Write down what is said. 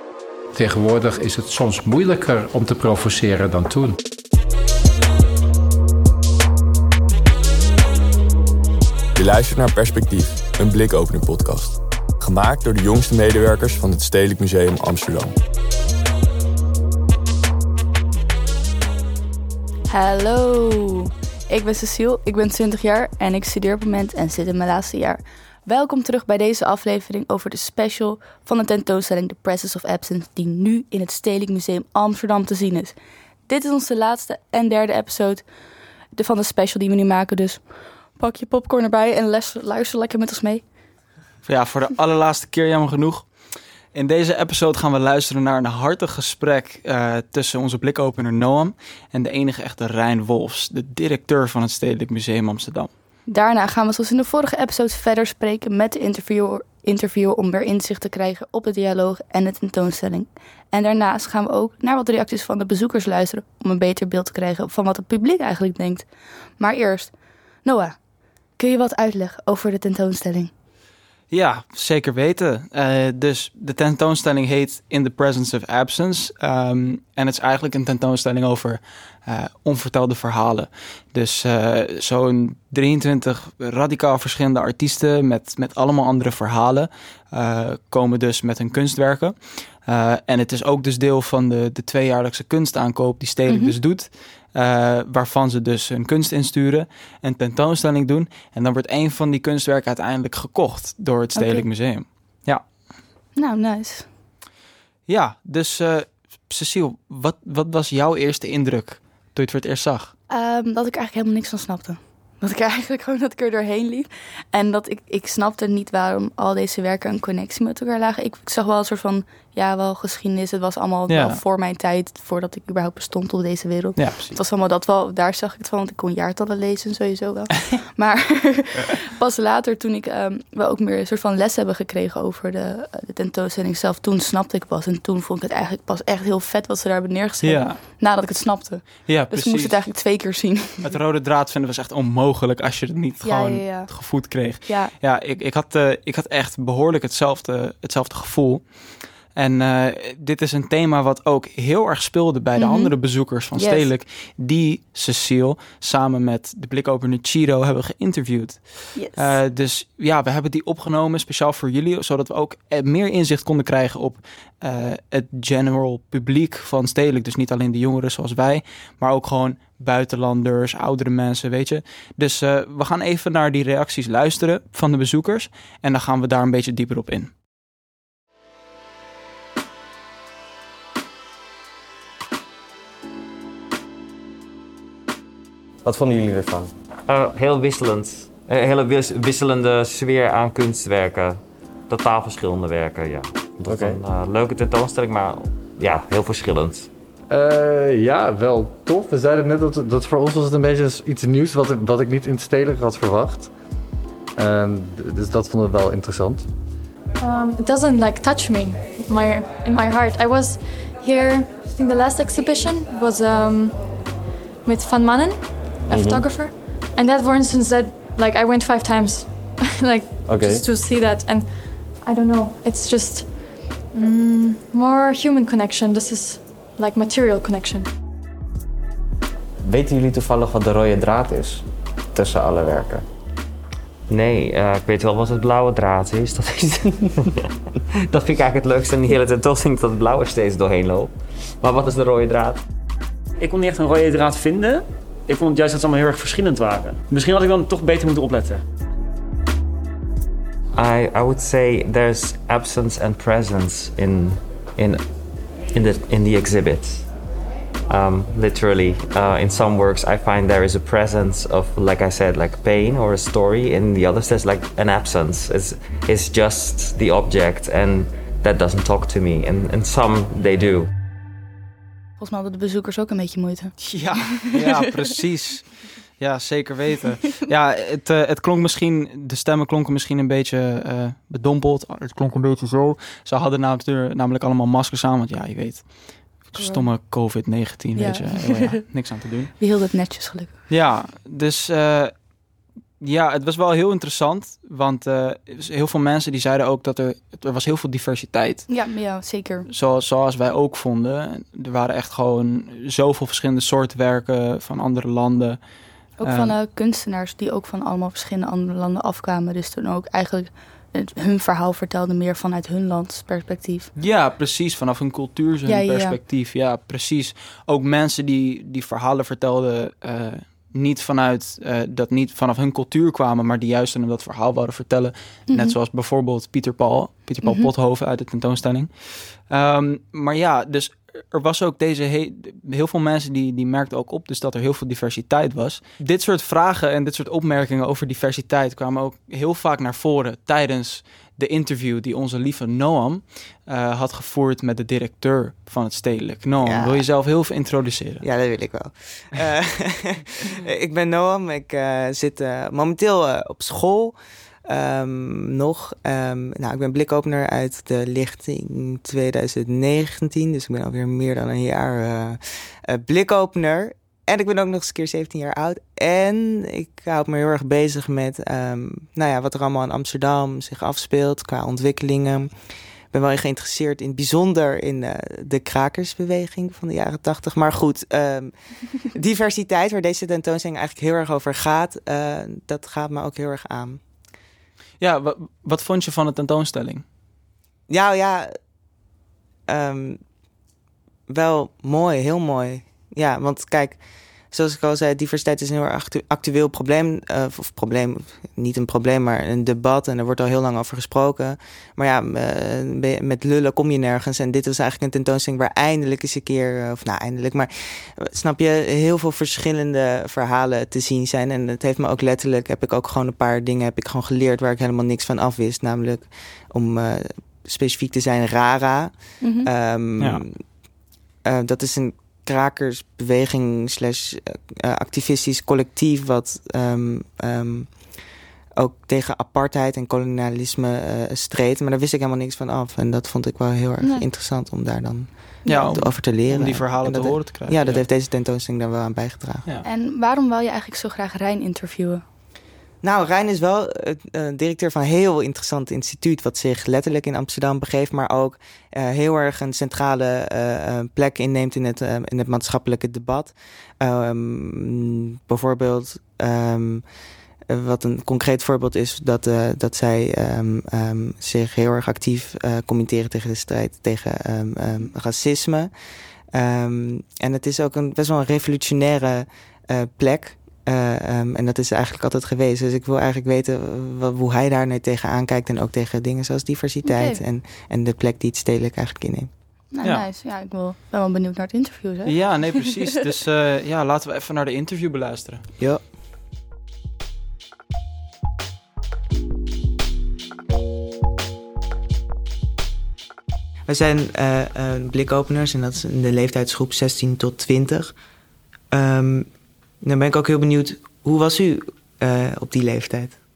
Tegenwoordig is het soms moeilijker om te provoceren dan toen. Je luistert naar Perspectief, een blikopening podcast. Gemaakt door de jongste medewerkers van het Stedelijk Museum Amsterdam. Hallo, ik ben Cecile, ik ben 20 jaar en ik studeer op het moment en zit in mijn laatste jaar. Welkom terug bij deze aflevering over de special van de tentoonstelling The Presence of Absence, die nu in het Stedelijk Museum Amsterdam te zien is. Dit is onze laatste en derde episode van de special die we nu maken, dus pak je popcorn erbij en luister lekker met ons mee. Ja, voor de allerlaatste keer jammer genoeg. In deze episode gaan we luisteren naar een hartig gesprek uh, tussen onze blikopener Noam en de enige echte Rijn Wolfs, de directeur van het Stedelijk Museum Amsterdam. Daarna gaan we zoals in de vorige episode verder spreken met de interviewer, interviewer om meer inzicht te krijgen op de dialoog en de tentoonstelling. En daarnaast gaan we ook naar wat reacties van de bezoekers luisteren om een beter beeld te krijgen van wat het publiek eigenlijk denkt. Maar eerst, Noah, kun je wat uitleggen over de tentoonstelling? Ja, zeker weten. Uh, dus de tentoonstelling heet In the Presence of Absence. Um, en het is eigenlijk een tentoonstelling over uh, onvertelde verhalen. Dus uh, zo'n 23 radicaal verschillende artiesten met, met allemaal andere verhalen komen dus met hun kunstwerken. en het is ook dus deel van de, de tweejaarlijkse kunstaankoop die Stedelijk mm -hmm. dus doet. Uh, waarvan ze dus hun kunst insturen, een tentoonstelling doen. En dan wordt een van die kunstwerken uiteindelijk gekocht door het Stedelijk okay. Museum. Ja. Nou, nice. Ja, dus uh, Cecile, wat, wat was jouw eerste indruk toen je het voor het eerst zag? Um, dat ik eigenlijk helemaal niks van snapte. Dat ik eigenlijk gewoon dat ik er doorheen liep. En dat ik, ik snapte niet waarom al deze werken een connectie met elkaar lagen. Ik, ik zag wel een soort van, ja, wel geschiedenis. Het was allemaal ja. wel voor mijn tijd, voordat ik überhaupt bestond op deze wereld. Ja, precies. Het was allemaal dat wel, daar zag ik het van, want ik kon jaartallen lezen sowieso wel. maar pas later, toen ik um, wel ook meer een soort van les hebben gekregen over de, de tentoonstelling zelf, toen snapte ik pas. En toen vond ik het eigenlijk pas echt heel vet wat ze daar hebben neergezet. Ja. Nadat ik het snapte. Ja, dus precies. ik moest het eigenlijk twee keer zien. Het rode draad vinden was echt onmogelijk als je het niet Ja, gewoon ja, ja. gevoed kreeg. Ja, Ja, ik, ik, had, eh, ik had echt behoorlijk hetzelfde, hetzelfde gevoel. En eh, dit is een thema wat ook heel erg speelde bij de Mhm. andere bezoekers van Yes. Stedelijk. Die Cecile samen met de blikopener Chiro hebben geïnterviewd. yes. Eh, dus ja, we hebben die opgenomen speciaal voor jullie. Zodat we ook eh, meer inzicht konden krijgen op het general publiek van Stedelijk. Dus niet alleen de jongeren zoals wij. Maar ook gewoon buitenlanders, oudere mensen, weet je. Dus we gaan even naar die reacties luisteren van de bezoekers. En dan gaan we daar een beetje dieper op in. Wat vonden jullie ervan? Eh, heel wisselend. Een hele wis- wisselende sfeer aan kunstwerken. Totaal verschillende werken, ja. Was Oké. een eh, leuke tentoonstelling, maar ja, heel verschillend. Eh, ja, wel tof. We zeiden net dat, dat voor ons was het een beetje iets nieuws wat, ik- wat ik niet in het stedelijk had verwacht. Ehm, dus dat vonden we wel interessant. Um, it doesn't like touch me my in my heart. I was here. I think the last exhibition was um, with Van Mannen, a photographer, and that, for instance, that like I went five times, like just to see that, and I don't know. It's just mm, more human connection. This is like material connection. Weten jullie toevallig wat de rode draad is tussen alle werken? Nee, eh, ik weet wel wat het blauwe draad is. Dat, is dat vind ik eigenlijk het leukste in die hele tentoonstelling, dat het blauwe steeds doorheen loopt. Maar wat is de rode draad? Ik kon niet echt een rode draad vinden. Ik vond juist dat ze allemaal heel erg verschillend waren. Misschien had ik dan toch beter moeten opletten. I, I would say there's absence and presence in in in the in the exhibit. Um, literally, uh, in some works, I find there is a presence of, like I said, like pain or a story. In the others, there's like an absence. It's it's just the object, and that doesn't talk to me. And and some they do. Volgens mij hadden de bezoekers ook een beetje moeite. Ja, ja precies. Ja, zeker weten. Ja, het, eh, het klonk misschien, de stemmen klonken misschien een beetje eh, bedompeld. Het klonk een beetje zo. Ze hadden namelijk, namelijk allemaal maskers aan, want ja, je weet, stomme COVID-19, Ja. weet je. Eh, ja, niks aan te doen. Die hield het netjes gelukkig. Ja, dus eh, Ja, het was wel heel interessant, want uh, heel veel mensen die zeiden ook dat er, er was heel veel diversiteit. Ja, ja zeker. Zoals, zoals wij ook vonden. Er waren echt gewoon zoveel verschillende soorten werken van andere landen. Ook van uh, kunstenaars die ook van allemaal verschillende andere landen afkwamen. Dus toen ook eigenlijk hun verhaal vertelden meer vanuit hun landsperspectief. Ja, precies. Vanaf hun cultuur ja, perspectief. Ja. precies. Ook mensen die die verhalen vertelden... Niet vanuit uh, dat niet vanaf hun cultuur kwamen, maar die juist in dat verhaal wilden vertellen. Net mhm. zoals bijvoorbeeld Pieter Paul, Pieter Paul mm Pothoven uit de tentoonstelling. Um, maar ja, dus er was ook deze heel veel mensen die, die merkten ook op, dus dat er heel veel diversiteit was. Dit soort vragen en dit soort opmerkingen over diversiteit kwamen ook heel vaak naar voren tijdens de interview die onze lieve Noam uh, had gevoerd met de directeur van het stedelijk. Noam, wil je zelf heel veel introduceren? Ja, dat wil ik wel. uh, ik ben Noam, ik uh, zit momenteel op school. Um, nog. Um, nou, ik ben blikopener uit de lichting 2019. Dus ik ben alweer meer dan een jaar uh, blikopener. En ik ben ook nog eens een keer 17 jaar oud. En ik houd me heel erg bezig met um, nou ja, wat er allemaal in Amsterdam zich afspeelt qua ontwikkelingen. Ik ben wel geïnteresseerd in bijzonder in uh, de krakersbeweging van de jaren 80. Maar goed, um, diversiteit, waar deze tentoonstelling eigenlijk heel erg over gaat, uh, dat gaat me ook heel erg aan. Ja, wat, wat vond je van de tentoonstelling? Nou ja, um, wel mooi, heel mooi. Ja, want kijk, zoals ik al zei, diversiteit is een heel erg actueel probleem. Uh, of probleem, niet een probleem, maar een debat. En er wordt al heel lang over gesproken. Maar ja, uh, met lullen kom je nergens. En dit was eigenlijk een tentoonstelling waar eindelijk eens een keer... of nou, eindelijk, maar snap je, heel veel verschillende verhalen te zien zijn. En het heeft me ook letterlijk, heb ik ook gewoon een paar dingen heb ik gewoon geleerd... waar ik helemaal niks van af wist. Namelijk om uh, specifiek te zijn, RARA. Mm -hmm. um, ja. Uh, dat is een krakersbeweging slash uh, activistisch collectief wat um, um, ook tegen apartheid en kolonialisme uh, streed. Maar daar wist ik helemaal niks van af. En dat vond ik wel heel erg interessant om daar dan ja, om, over te leren. Om die verhalen te horen te krijgen. Ja, dat heeft deze tentoonstelling daar wel aan bijgedragen. Ja. En waarom wil je eigenlijk zo graag Rijn interviewen? Nou, Rijn is wel uh, directeur van een heel interessant instituut... wat zich letterlijk in Amsterdam begeeft... maar ook uh, heel erg een centrale uh, plek inneemt in het, in het maatschappelijke debat. Um, bijvoorbeeld... Um, wat een concreet voorbeeld is dat, dat zij um, zich heel erg actief commenteren tegen de strijd tegen racisme. en het is ook een best wel een revolutionaire plek. Uh, um, en dat is eigenlijk altijd geweest. Dus ik wil eigenlijk weten hoe hij daar nu tegenaan kijkt. En ook tegen dingen zoals diversiteit. Okay. En, en de plek die het stedelijk eigenlijk inneemt. Nou, ja. nice. Ja, ik wil, ben wel benieuwd naar het interview. Zeg. Ja, nee, precies. dus uh, ja, laten we even naar de interview beluisteren. Ja. We zijn uh, blikopeners en dat is in de leeftijdsgroep 16 tot 20. Um, dan ben ik ook heel benieuwd, hoe was u uh, op die leeftijd?